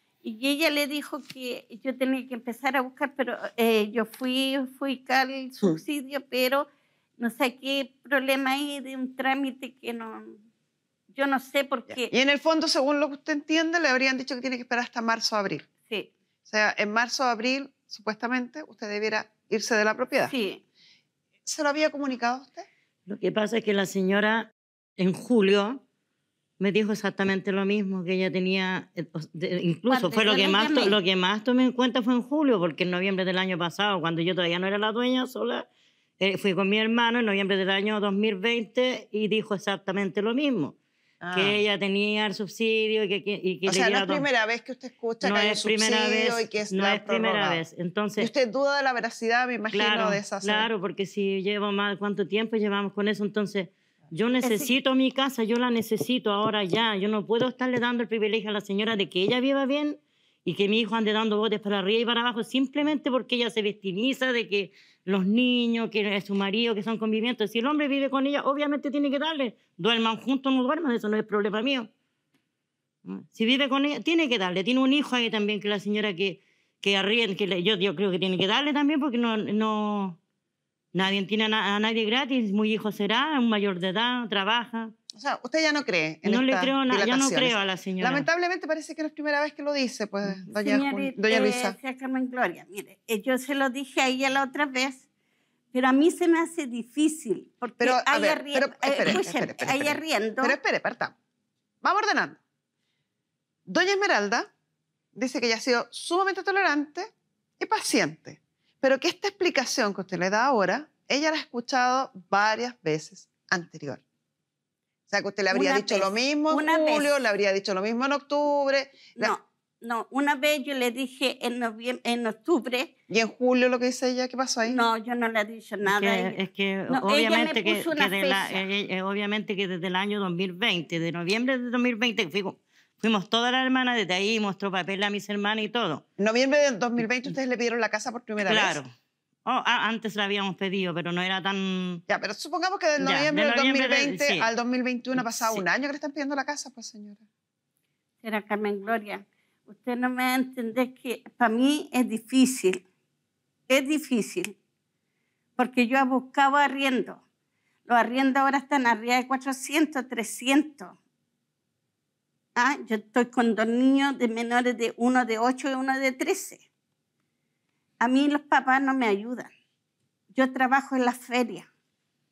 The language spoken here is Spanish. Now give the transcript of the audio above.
Y ella le dijo que yo tenía que empezar a buscar, pero eh, yo fui, fui Hmm. al subsidio, pero no sé qué problema hay de un trámite que no... Yo no sé por qué. Y en el fondo, según lo que usted entiende, le habrían dicho que tiene que esperar hasta marzo o abril. Sí, O sea, en marzo o abril, supuestamente, usted debiera irse de la propiedad. sí. ¿Se lo había comunicado a usted? Lo que pasa es que la señora en julio me dijo exactamente lo mismo, que ella tenía, eh, incluso fue lo que, más, lo que más tomé en cuenta fue en julio, porque en noviembre del año pasado, cuando yo todavía no era la dueña sola, eh, fui con mi hermano en noviembre del año 2020 y dijo exactamente lo mismo. Ah. que ella tenía el subsidio y que, y que o le sea, no es primera vez que usted escucha no que hay es primera subsidio vez, y que es no la es primera vez. Y Entonces, usted duda de la veracidad, me imagino, claro, de esa claro, porque si llevo más, ¿cuánto tiempo llevamos con eso? Entonces, yo necesito mi casa, yo la necesito ahora ya. Yo no puedo estarle dando el privilegio a la señora de que ella viva bien y que mi hijo ande dando botes para arriba y para abajo simplemente porque ella se victimiza de que los niños, que es su marido, que son convivientes. Si el hombre vive con ella, obviamente tiene que darle. Duerman juntos no duerman, eso no es problema mío. ¿no? Si vive con ella, tiene que darle. Tiene un hijo ahí también que la señora que, que que yo, yo creo que tiene que darle también porque no, no nadie tiene a, na- a nadie gratis. Muy hijo será, un mayor de edad, trabaja. O sea, usted ya no cree en No le creo nada, ya no creo a la señora. Lamentablemente parece que no es primera vez que lo dice, pues, doña, Jun- Señorita, doña eh, Luisa. Carmen Gloria, mire, eh, yo se lo dije a ella la otra vez, pero a mí se me hace difícil, porque Pero, hay ver, arriendo, pero, espere, escuchen, espere, espere, hay espere. arriendo, Pero espere, partamos. Vamos ordenando. Doña Esmeralda dice que ella ha sido sumamente tolerante y paciente, pero que esta explicación que usted le da ahora, ella la ha escuchado varias veces anterior. Sea, que usted le habría Una dicho lo vez, mismo en una vez. julio, le habría dicho lo mismo en octubre, la- no, no, una vez yo le dije en, en octubre, y en julio lo que dice ella, ¿qué pasó ahí? no, yo no le he dicho nada. a que, es que No, obviamente que, de la- eh, eh, obviamente que desde el año 2020, de noviembre de 2020, fuimos, fuimos todas las hermanas, desde ahí mostró papel a mis hermanas y todo. En noviembre de 2020 ustedes le pidieron la casa por primera Claro. vez. Oh, ah, antes la habíamos pedido, pero no era tan... Ya, pero supongamos que del Ya, noviembre de del noviembre de- 2020 sí. al 2021 ha pasado Sí. un año que le están pidiendo la casa, pues señora. Era Carmen Gloria. Usted no me va a entender que para mí es difícil. Es difícil. Porque yo he buscado arriendo. Los arriendos ahora están arriba de 400, 300. Ah, yo estoy con dos niños de menores de uno de 8 y uno de 13. A mí los papás no me ayudan. Yo trabajo en la feria.